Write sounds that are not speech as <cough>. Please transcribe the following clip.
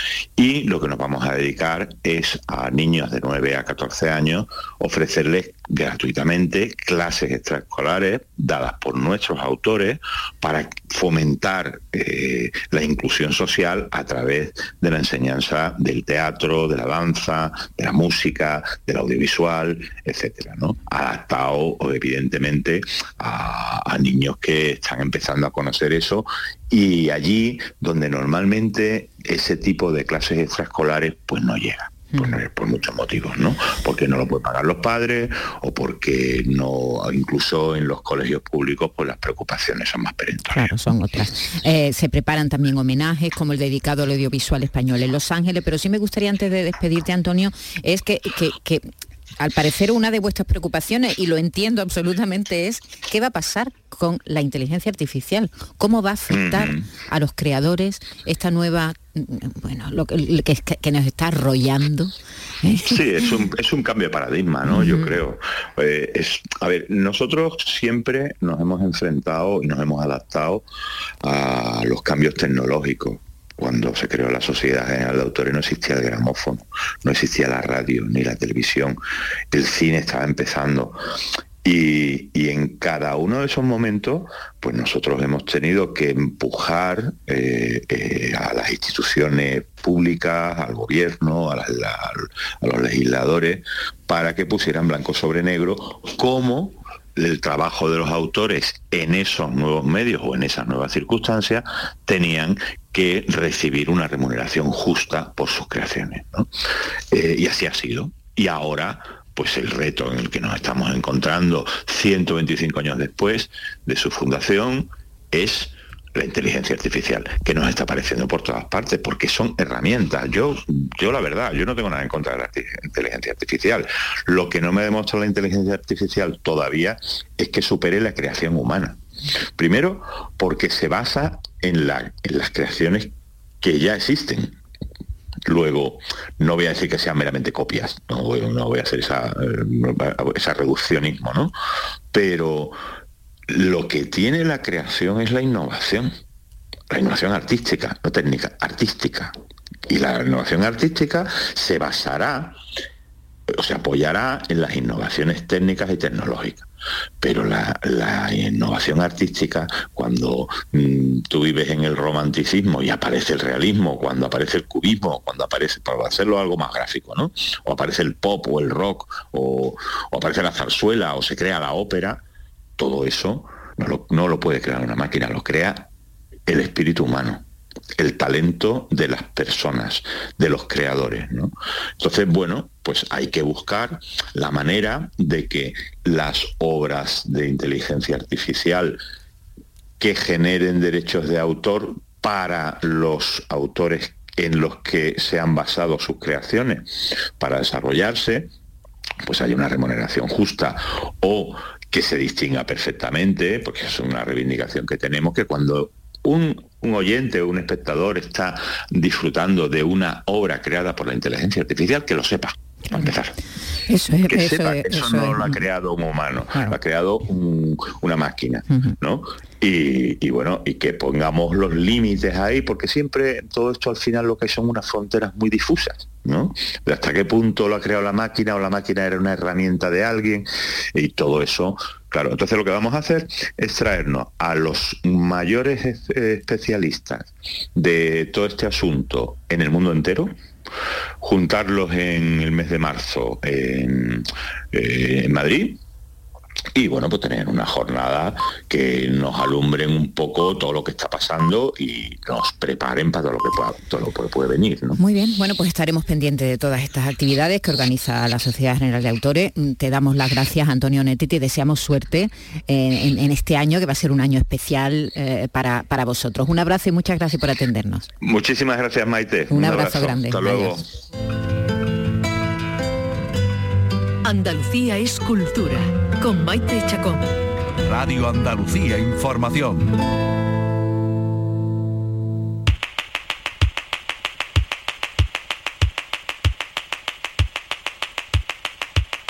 y lo que nos vamos a dedicar es a niños de 9 a 14 años ofrecerles gratuitamente clases extraescolares dadas por nuestros autores para fomentar eh, la inclusión social a través de la enseñanza del teatro, de la danza, de la música, del audiovisual, etcétera. Adaptado evidentemente a niños que están empezando a conocer eso y allí donde normalmente ese tipo de clases extraescolares pues no llega. Pues mm. por, muchos motivos, ¿no? Porque no lo pueden pagar los padres o porque no, incluso en los colegios públicos, pues las preocupaciones son más perentorias. Claro, son otras. Eh, se preparan también homenajes como el dedicado al audiovisual español en Los Ángeles, pero sí me gustaría antes de despedirte, Antonio, es que, que al parecer una de vuestras preocupaciones, y lo entiendo absolutamente, es qué va a pasar con la inteligencia artificial, cómo va a afectar a los creadores esta nueva, bueno, lo que, que, nos está arrollando. ¿eh? Sí, <laughs> es un, es un, cambio de paradigma, ¿no? Yo creo. Eh, es, a ver, nosotros siempre nos hemos enfrentado y nos hemos adaptado a los cambios tecnológicos cuando se creó la Sociedad General de Autores no existía el gramófono, no existía la radio ni la televisión, el cine estaba empezando. Y, en cada uno de esos momentos, pues nosotros hemos tenido que empujar eh, eh, a las instituciones públicas, al gobierno, a, a los legisladores, para que pusieran blanco sobre negro cómo el trabajo de los autores en esos nuevos medios o en esas nuevas circunstancias tenían que recibir una remuneración justa por sus creaciones. Eh, y así ha sido. Y ahora, pues el reto en el que nos estamos encontrando 125 años después de su fundación es la inteligencia artificial, que nos está apareciendo por todas partes, porque son herramientas. Yo, yo la verdad, yo no tengo nada en contra de la inteligencia artificial. Lo que no me demuestra la inteligencia artificial todavía es que supere la creación humana. Primero, porque se basa en, la, en las creaciones que ya existen. Luego, no voy a decir que sean meramente copias, no voy, no voy a hacer esa, eh, reduccionismo, ¿no? Pero lo que tiene la creación es la innovación, la innovación artística, no técnica, artística. Y la innovación artística se basará o se apoyará en las innovaciones técnicas y tecnológicas. Pero la, innovación artística, cuando mm, tú vives en el romanticismo y aparece el realismo, cuando aparece el cubismo, cuando aparece, para hacerlo algo más gráfico, ¿no? O aparece el pop o el rock, o aparece la zarzuela, o se crea la ópera, todo eso no lo, puede crear una máquina, lo crea el espíritu humano el talento de las personas, de los creadores. Entonces, bueno, pues hay que buscar la manera de que las obras de inteligencia artificial que generen derechos de autor para los autores en los que se han basado sus creaciones para desarrollarse, pues haya una remuneración justa o que se distinga perfectamente, porque es una reivindicación que tenemos, que cuando un, oyente o un espectador está disfrutando de una obra creada por la inteligencia artificial, que lo sepa, a empezar. Eso es, que sepa que eso, no lo ha creado un humano, lo ha creado una máquina, ¿no? Y, bueno, y que pongamos los límites ahí, porque siempre todo esto al final lo que son unas fronteras muy difusas, ¿no? De hasta qué punto lo ha creado la máquina o la máquina era una herramienta de alguien y todo eso. Claro, entonces lo que vamos a hacer es traernos a los mayores especialistas de todo este asunto en el mundo entero, juntarlos en el mes de marzo en, eh, Madrid, y bueno, pues tener una jornada que nos alumbren un poco todo lo que está pasando y nos preparen para todo lo que pueda, todo lo que puede venir. ¿no? Muy bien, bueno, pues estaremos pendientes de todas estas actividades que organiza la Sociedad General de Autores. Te damos las gracias, Antonio Netti, y te deseamos suerte en, en este año, que va a ser un año especial eh, para, para vosotros. Un abrazo y muchas gracias por atendernos. Muchísimas gracias, Maite. Un, abrazo, grande. Hasta luego. Adiós. Andalucía es cultura, con Maite Chacón. Radio Andalucía Información.